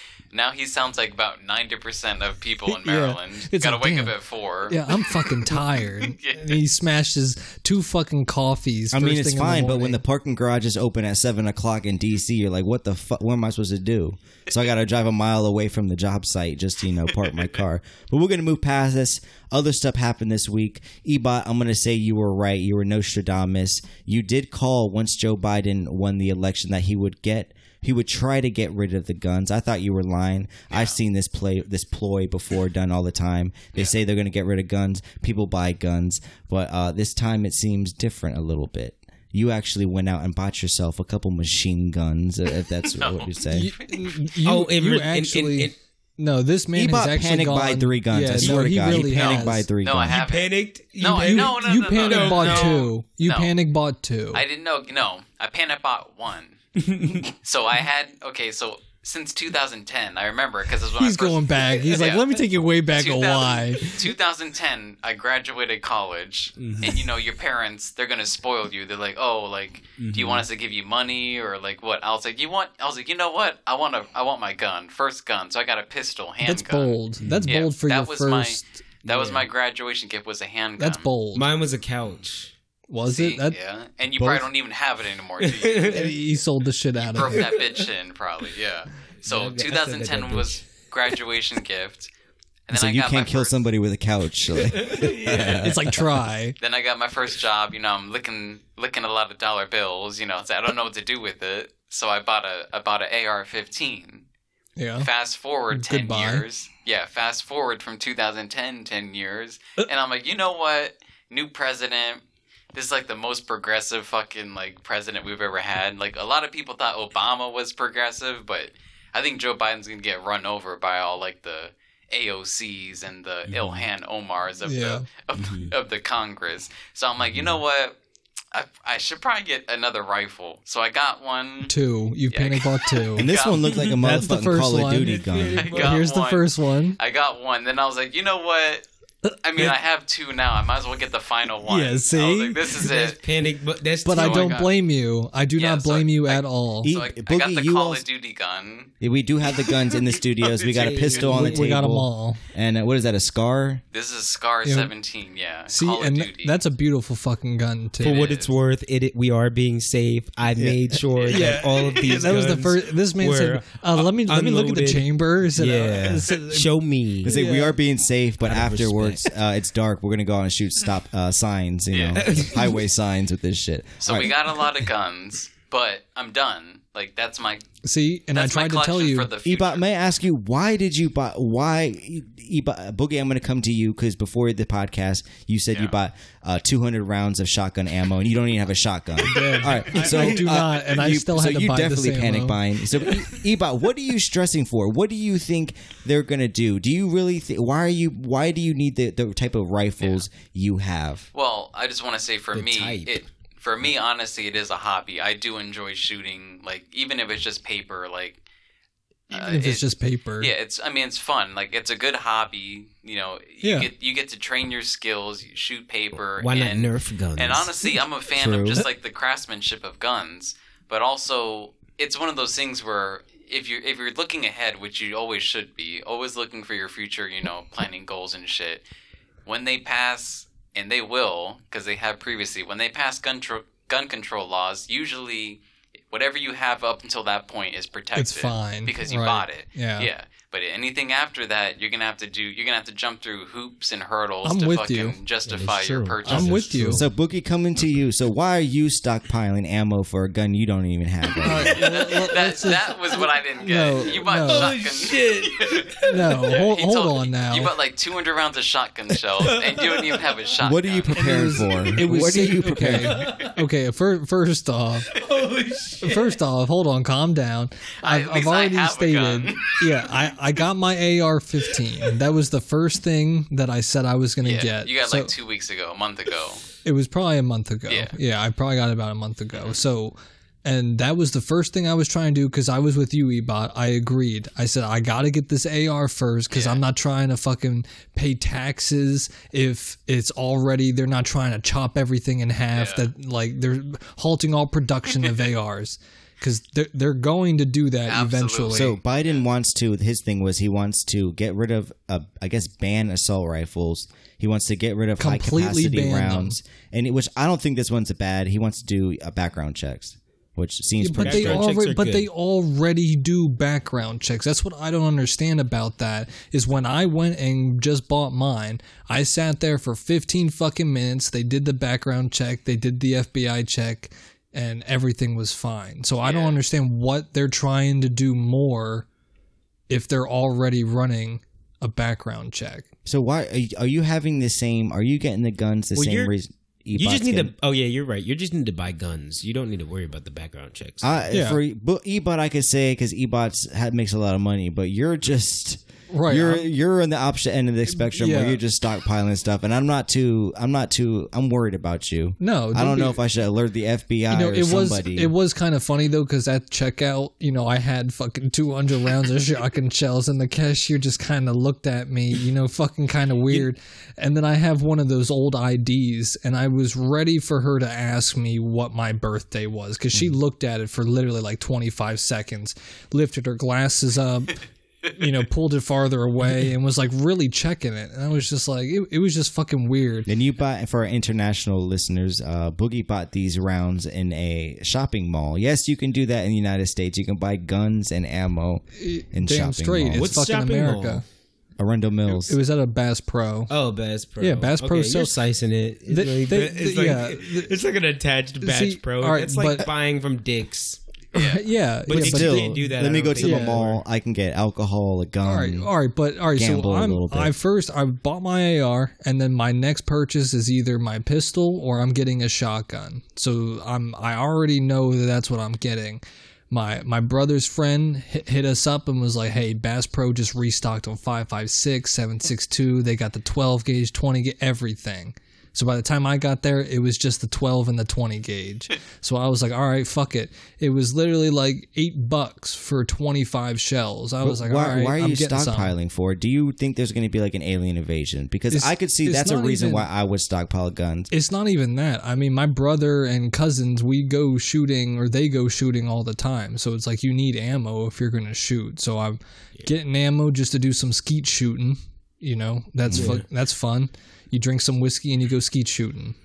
Now he sounds like about ninety percent of people in Yeah. Maryland. It's Gotta like, wake damn. up at four. Yeah, I'm fucking tired. And he smashes two fucking coffees. I mean, first it's thing in the fine, but when morning. the parking garage is open at seven o'clock in DC, you're like, "What the fuck? What am I supposed to do?" So I got to drive a mile away from the job site just to you know park my car. But we're gonna move past this. Other stuff happened this week. Ebot, I'm gonna say you were right. You were Nostradamus. You did call once Joe Biden won the election that he would get. He would try to get rid of the guns. I thought you were lying. I've seen this play, this ploy before done all the time. They say they're going to get rid of guns. People buy guns, but uh, this time it seems different a little bit you actually went out and bought yourself a couple machine guns, uh, if that's what you say. You- you, Oh, it you re- it- it- actually. it- no, this man He has bought actually panic gone, by three guns. Yeah, I swear no, to he God, really he panicked by has. three No, I guns. haven't. Panicked? You No, I- panicked? no, no, you no, no, panic no, bought no. two. You No. panic bought two. I didn't know. No, I panic bought one. so I had okay. So since 2010, I remember because when I He's first, going back. He's like, Yeah. let me take you way back a 2000 why. 2010, I graduated college, Mm-hmm. and you know your parents, they're gonna spoil you. They're like, oh, like, do Mm-hmm. you want us to give you money or like what? I was like, you want? I was like, you know what? I want to. I want my gun, first gun. So I got a pistol, handgun. That's bold. That's Yeah, bold for that your was first. my- That was my graduation gift was a handgun. that's bold. Mine was a couch. was See, it? That, yeah, and you both- probably don't even have it anymore. Do you? He sold the shit out broke of it. that bitch in probably yeah so Yeah, I said that 2010 bitch. was graduation gift and then So I you got can't my kill first, somebody with a couch. like- It's like try. then I got my first job you know I'm licking licking a lot of dollar bills you know so I don't know what to do with it so I bought a I bought an AR15 Yeah. fast forward 10 Goodbye. years yeah fast forward from 2010 10 years Uh. and I'm like you know what new president this is like the most progressive fucking like president we've ever had. Like a lot of people thought Obama was progressive, but I think Joe Biden's gonna get run over by all like the AOCs and the Ilhan Omars of Mm-hmm. Yeah. Mm-hmm. the of, of the Congress. So I'm like, you know what? I, I should probably get another rifle. So I got one. Two. You Yeah. panic bought two. and this one looked like a That's the motherfucking first Call of one. Duty gun. I got Here's the one. first one. I got one. Then I was like, you know what? I mean, I have two now. I might as well get the final one. Yeah, I was see? like, this is That's it. panic, but that's But too- I my don't God. blame you. I do Yeah, not so blame you I- at all. He- So I, I got Boogie, the you Call also- of Duty gun. We do have the guns in the studios. We got a pistol on the table. we got them all. And uh, what is that? A scar? This is Scar Yeah. 17. Yeah, See, Call of and Duty. that's a beautiful fucking gun too. for what is. it's worth, it, it- we are being safe. I made sure that all of these. that was the guns first. This man were said, uh, "Let me let me look at the unloaded. chambers." And, uh, Yeah, said- show me. They say we are being safe, but Out of afterwards uh, it's dark. We're gonna go out and shoot stop uh, signs, you know, highway signs with this shit. So we got a lot of guns, but I'm done. Like that's my see, and I that's my tried to collection tell you, for the future. Ebot, may I ask you why did you buy? Why, Ebot, Boogie? I'm going to come to you because before the podcast, you said you Yeah. bought uh, 200 rounds of shotgun ammo, and you don't even have a shotgun. All right, so uh, I do not, and I you, still so had to you buy this definitely panic ammo. buying. So, E- Ebot, what are you stressing for? What do you think they're going to do? Do you really? Th- why are you? Why do you need the, the type of rifles you have? Well, I just want to say for me, type. it for me honestly, it is a hobby. I do enjoy shooting, like even if it's just paper. Like even if it's it- just paper, uh, yeah, it's I mean it's fun. Like it's a good hobby. You know, you Yeah. get you get to train your skills. You shoot paper. Why not and, Nerf guns? And honestly, I'm a fan True. of just like the craftsmanship of guns, but also it's one of those things where if you if you're looking ahead, which you always should be, always looking for your future, you know, planning goals and shit. When they pass, and they will, because they have previously, when they pass gun tr- gun control laws, usually whatever you have up until that point is protected. fine, because you right. bought it. Yeah. yeah. But anything after that, you're gonna have to do. You're gonna have to jump through hoops and hurdles I'm to with fucking you. justify That is your true. purchase. I'm with you. So, Boogie, coming to you. So, why are you stockpiling ammo for a gun you don't even have? right now? Uh, that, that, that was what I didn't get. No, you bought no. shotgun. no, hold, He hold told- on now. You bought like 200 rounds of shotgun shells, and you don't even have a shotgun. What are you preparing for? It was what are sick- you preparing? Okay, okay first, first off, first off, hold on, calm down. I- I've, at I've least I already have a stated, gun. yeah, I, I got my AR-15. That was the first thing that I said I was going to Yeah, get. you got So- like two weeks ago, a month ago. It was probably a month ago. Yeah. Yeah. I probably got it about a month ago. So, and that was the first thing I was trying to do because I was with you, Ebot. I agreed. I said, I got to get this AR first because I'm not trying to fucking pay taxes if it's already, they're not trying to chop everything in half. Yeah. That, like, they're halting all production of ARs. because they're they're going to do that Absolutely. eventually. So Biden wants to. His thing was he wants to get rid of, uh, I guess, ban assault rifles. He wants to get rid of high Completely capacity ban them. rounds, and it, which I don't think this one's bad. He wants to do uh, background checks, which seems Yeah, but pretty. they strict. Background checks already, are but good. they already do background checks. That's what I don't understand about that. Is when I went and just bought mine, I sat there for 15 fucking minutes. They did the background check, they did the FBI check, and everything was fine. So I don't Yeah. understand what they're trying to do more if they're already running a background check. so why are you, are you having the same? Are you getting the guns the Well, same you're- reason? You e-bots just need get? to. Oh yeah, you're right. You just need to buy guns. You don't need to worry about the background checks. I, uh, Yeah. For but ebot, I could say because ebots ha- makes a lot of money, but you're just Right, You're I'm- you're on the opposite end of the spectrum where yeah. you're just stockpiling stuff, and I'm not too. I'm not too. I'm worried about you. No, I don't don't know be- if I should alert the FBI You know, or it was somebody. it was kind of funny though because at checkout, you know, I had fucking two hundred rounds of shotgun shells, and the cashier just kind of looked at me, you know, fucking kind of weird. And then I have one of those old IDs, and I was ready for her to ask me what my birthday was because Mm-hmm. she looked at it for literally like twenty five seconds, lifted her glasses up. You know, pulled it farther away and was like really checking it. And I was just like, it, it was just fucking weird. and you bought for our international listeners, uh, Boogie bought these rounds in a shopping mall. Yes, you can do that in the United States. You can buy guns and ammo in Damn shopping straight. malls. It's What's fucking shopping America. mall? Arundel Mills. It was at a Bass Pro. Oh, Bass Pro. Yeah, Bass Pro Okay, you're sells- slicing it. It's, They- like, they- they- it's, like, yeah. it's like an attached Bass See, Pro. all right, it's like but- buying from Dicks. Yeah, yeah, But yeah, you Still, can't do that, let I me don't go to think. the Yeah. mall. I can get alcohol, a gun. all right, all right, but all right. So Um, Gamble a I'm, little bit. I first I bought my AR, and then my next purchase is either my pistol or I'm getting a shotgun. So I'm I already know that that's what I'm getting. My my brother's friend hit, hit us up and was like, "Hey, Bass Pro just restocked on 556, 762. They got the 12 gauge, 20 gauge, everything." So by the time I got there, it was just the 12 and the 20 gauge. so I was like, all right, fuck it. It was literally like eight bucks for 25 shells. I was like, why, all right, why are I'm you getting some. stockpiling for? Do you think there's going to be like an alien invasion? Because It's- I could see it's that's a not reason even- why I would stockpile guns. It's not even that. I mean, my brother and cousins, we go shooting or they go shooting all the time. So it's like you need ammo if you're going to shoot. So I'm getting ammo just to do some skeet shooting. You know, that's fu- that's fun. You drink some whiskey and you go skeet shooting.